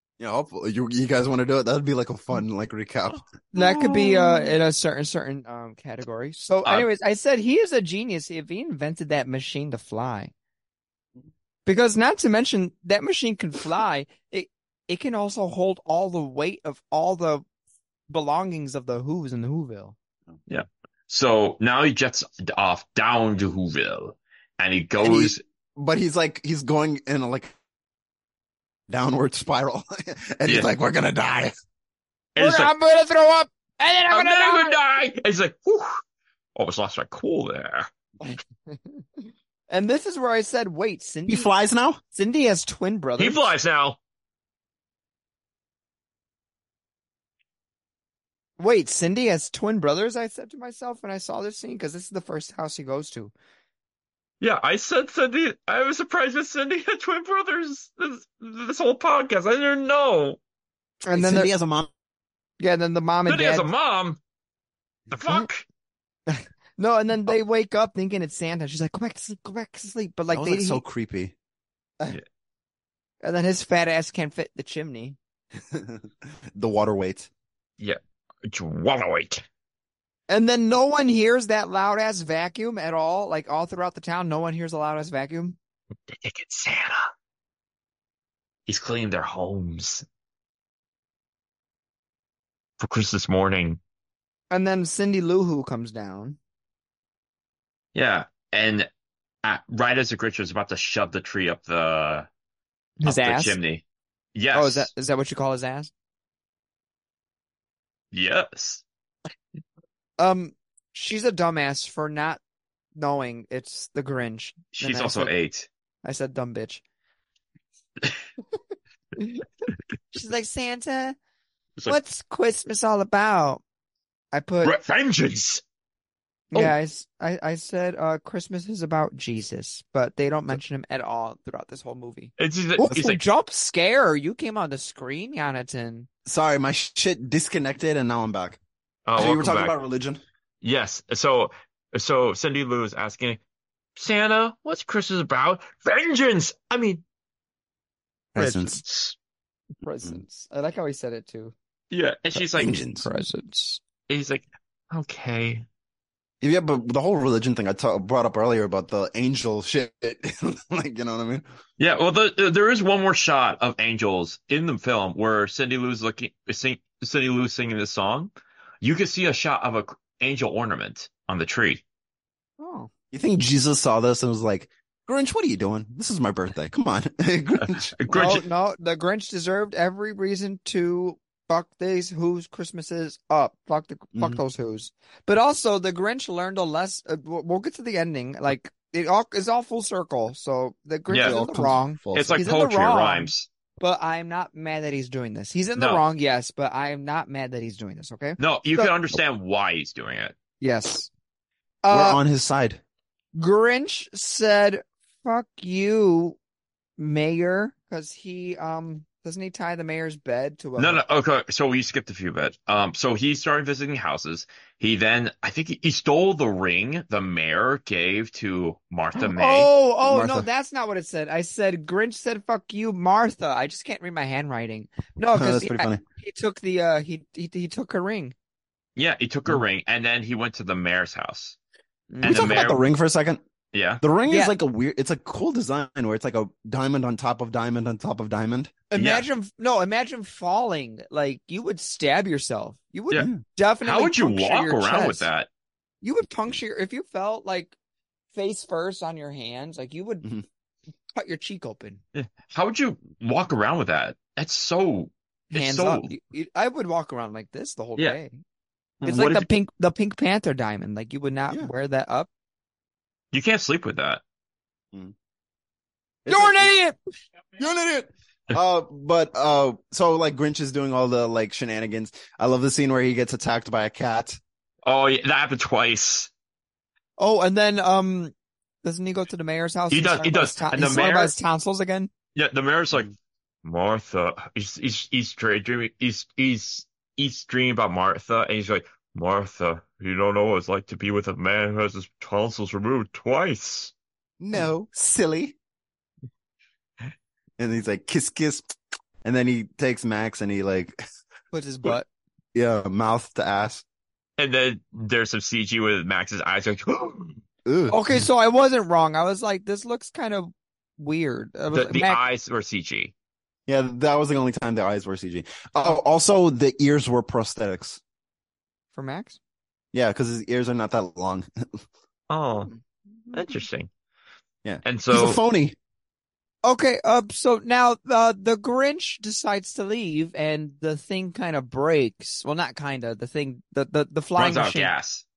Yeah, hopefully you you guys want to do it. That'd be like a fun like recap. That could be uh in a certain certain um category. So, Uh, anyways, I said he is a genius if he invented that machine to fly. Because not to mention that machine can fly. It it can also hold all the weight of all the belongings of the Who's in Whoville. So now he jets off down to Whoville and he And he- goes, But he's like he's going in a like downward spiral, and Yeah. he's like, "We're gonna die." and it's like, I'm gonna throw up, and then I'm I'm, never gonna gonna die. die. And he's like, Whew. almost lost my cool there. And this is where I said, wait, Cindy. He flies now. Cindy has twin brothers. He flies now. Wait, Cindy has twin brothers. I said to myself when I saw this scene because this is the first house he goes to. Yeah, I said Cindy. I was surprised that Cindy had twin brothers this, this whole podcast. I didn't know. And then, Cindy the, has a mom. yeah, and then the mom and Cindy has dad. a mom. The fuck? No, and then Oh. they wake up thinking it's Santa. She's like, "Go back to sleep, go back to sleep." But like, that was they, like so creepy. and then his fat ass can't fit the chimney. the water weight. Swallow it. And then no one hears that loud ass vacuum at all. Like all throughout the town, no one hears a loud ass vacuum. They think it's Santa. He's cleaning their homes for Christmas morning. And then Cindy Lou Who comes down. Yeah, and uh, right as the Grinch was about to shove the tree up the His up ass. the chimney. Yes. Oh, is that is that what you call his ass? Yes. Um, she's a dumbass for not knowing it's the Grinch. She's I also said- eight. I said dumb bitch. She's like, Santa, It's like- what's Christmas all about? I put, Re- Vengeance. oh. yeah, I, s- I- I said uh, Christmas is about Jesus, but they don't mention him at all throughout this whole movie. It's, it's, Ooh, it's like jump scare. You came on the screen, Jonathan. Sorry, my shit disconnected, and now I'm back. oh, so you were welcome talking back. about religion. Yes. So so Cindy Lou is asking Santa, what's Christmas about? Vengeance. I mean, Presents. Presents. I like how he said it too. Yeah, and she's like, Vengeance. Presents. he's like, okay. Yeah, but the whole religion thing I ta- brought up earlier about the angel shit, like you know what I mean? Yeah, well, the, uh, there is one more shot of angels in the film where Cindy Lou's looking, sing, Cindy Lou singing this song. You can see a shot of a cr- angel ornament on the tree. Oh. You think Jesus saw this and was like, "Grinch, what are you doing? This is my birthday. Come on, Grinch." Grinch, No, no, the Grinch deserved every reason to fuck these who's Christmases up. Fuck the fuck Mhm. those who's. But also, the Grinch learned a less. Uh, we'll we'll get to the ending. Like it all is all full circle. So the Grinch Yeah. is It all in the comes wrong, full it's circle. like He's in the poetry, it wrong. rhymes. but I am not mad that he's doing this. He's in the No. wrong, yes, but I am not mad that he's doing this. Okay. No, you So- can understand why he's doing it. Yes. we're Uh, on his side. Grinch said, "Fuck you, Mayor," because he um doesn't he tie the mayor's bed to a No, no, uh, okay. So we skipped a few bit. Um, so he started visiting houses. He then, I think, he, he stole the ring the mayor gave to Martha May. Oh, oh no, Martha. that's not what it said. I said Grinch said "fuck you, Martha." I just can't read my handwriting. No, because That's he, pretty funny. he took the uh, he, he he took her ring. Yeah, he took Mm. her ring and then he went to the mayor's house. Can we and the talk about mayor- the ring for a second? Yeah, The ring Yeah. is like a weird. It's a cool design where it's like a diamond on top of diamond on top of diamond. Imagine no, imagine falling like you would stab yourself. You would Yeah. definitely. how would you puncture walk your around with chest. that? You would puncture your- if you felt like face first on your hands. Like you would Mm-hmm. Mhm. cut your cheek open. How would you walk around with that? That's so. It's Hands so- up. You- you- I would walk around like this the whole Yeah. day. It's what like the if- pink the Pink Panther diamond. Like you would not Yeah. wear that up. you can't sleep with that. It's like- idiot. You're an idiot. Uh, but uh, so like Grinch is doing all the like shenanigans. I love the scene where he gets attacked by a cat. Oh, yeah, that happened twice. Oh, and then um, doesn't he go to the mayor's house? He and does- talk he about does. his ton- And the he's talking about mayor- his tonsils again. Yeah, the mayor's like Martha. He's he's he's tra- dreaming. He's he's he's dreaming about Martha, and he's like Martha. You don't know what it's like to be with a man who has his tonsils removed twice. No, silly. And he's like, kiss, kiss. And then he takes Max and he like, Puts his butt. yeah, mouth to ass. And then there's some CG with Max's eyes like, Ugh. Okay, so I wasn't wrong. I was like, this looks kind of weird. I was the, like, the Mac- eyes were CG. Yeah, that was the only time the eyes were CG. Oh, also the ears were prosthetics. for Max. Yeah, because his ears are not that long. Oh, Mm-hmm. interesting. Yeah. And He's so a phony. Okay, uh, so now uh, the Grinch decides to leave, and the thing kind of breaks. Well, not kind of. The thing, the the the flying runs out Hmm. of machine. gas.